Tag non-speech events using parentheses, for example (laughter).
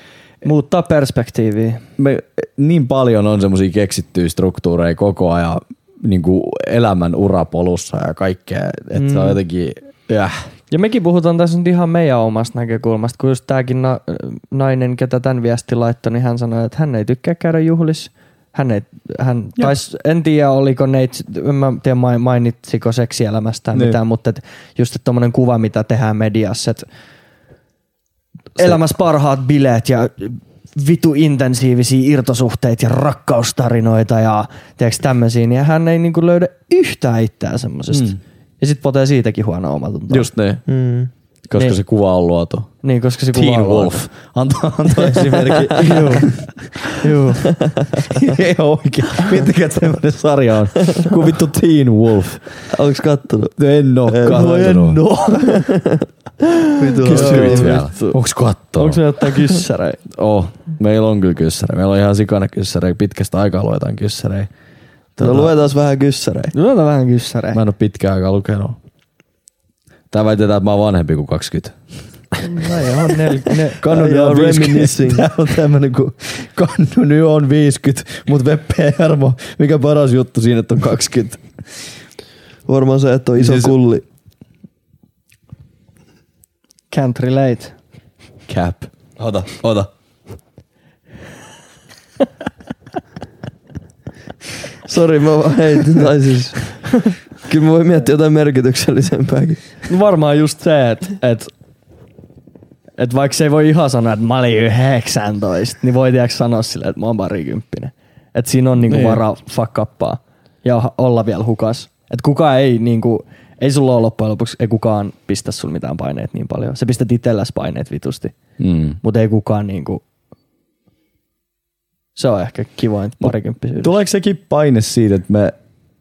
Muuttaa perspektiiviä. me, niin paljon on semmoisia keksittyjä struktuureja koko ajan niin kuin elämän urapolussa ja kaikkea, että mm. se on jotenkin, äh, Ja mekin puhutaan tässä nyt ihan meidän omasta näkökulmasta, kun just tämäkin na- nainen, ketä tämän viesti laittoi, niin hän sanoi, että hän ei tykkää käydä juhlis. Hän ei, hän, tais, en tiedä, oliko neits, en mä tiedä mai- mainitsiko seksielämästään Niin. niin. mitään, mutta et just tuommoinen kuva, mitä tehdään mediassa, että elämässä parhaat bileet ja vitu intensiivisiä irtosuhteita ja rakkaustarinoita ja tiedätkö, tämmöisiä, niin hän ei niinku löydä yhtään itseään semmoisesta. Mm. Ja sitten potee siitäkin huonoa omatuntoa. Just niin, Mm. koska Niin. se kuva on luotu. Niin, koska se Teen kuvaa Wolf. Antaa, antaa (laughs) esimerkki. Joo. Joo. (laughs) Ei oo oikein. Miettikää, että semmoinen sarja on. Kun vittu Teen Wolf. Onks kattonut? En oo kattonut. en oo. Vitu. Kyssyit Joo, vielä. vittu. Onks kattonut? Onko se jotain kyssäröi? Oh, meillä on kyllä kyssärejä. Meillä on ihan sikana kyssärejä. Pitkästä aikaa luetaan kyssärejä. Tota- No luetaan vähän kyssäreitä. Lyödään vähän kyssäröi. Mä en ole pitkään aikaa lukenut. Tää väitetään, että mä oon vanhempi kuin 20. No ei, on nel, ne, Kannu Ai, on joo, 50. reminiscing. (laughs) Tää on tämmönen kuin Kannu nyt on 50, mut Veppe Hermo, mikä paras juttu siinä, että on 20. Varmaan se, että on iso Siis- kulli. can't relate. Cap. Ota, ota. Sori, mä vaan heitin. Tai siis, kyllä mä voin miettiä jotain merkityksellisempääkin. No varmaan just se, että et, et vaikka se ei voi ihan sanoa, että mä olin 19, niin voi tiedäks sanoa silleen, että mä oon parikymppinen. Että siinä on niinku Niin. niin. varaa fakkappaa ja ha- olla vielä hukas. Että kukaan ei niinku, ei sulla ole loppujen lopuksi, ei kukaan pistä sulla mitään paineet niin paljon. Se pistät itselläs paineet vitusti, Mm. mutta ei kukaan niinku, se on ehkä kivoin parikymppisyys. Tuleeko sekin paine siitä, että me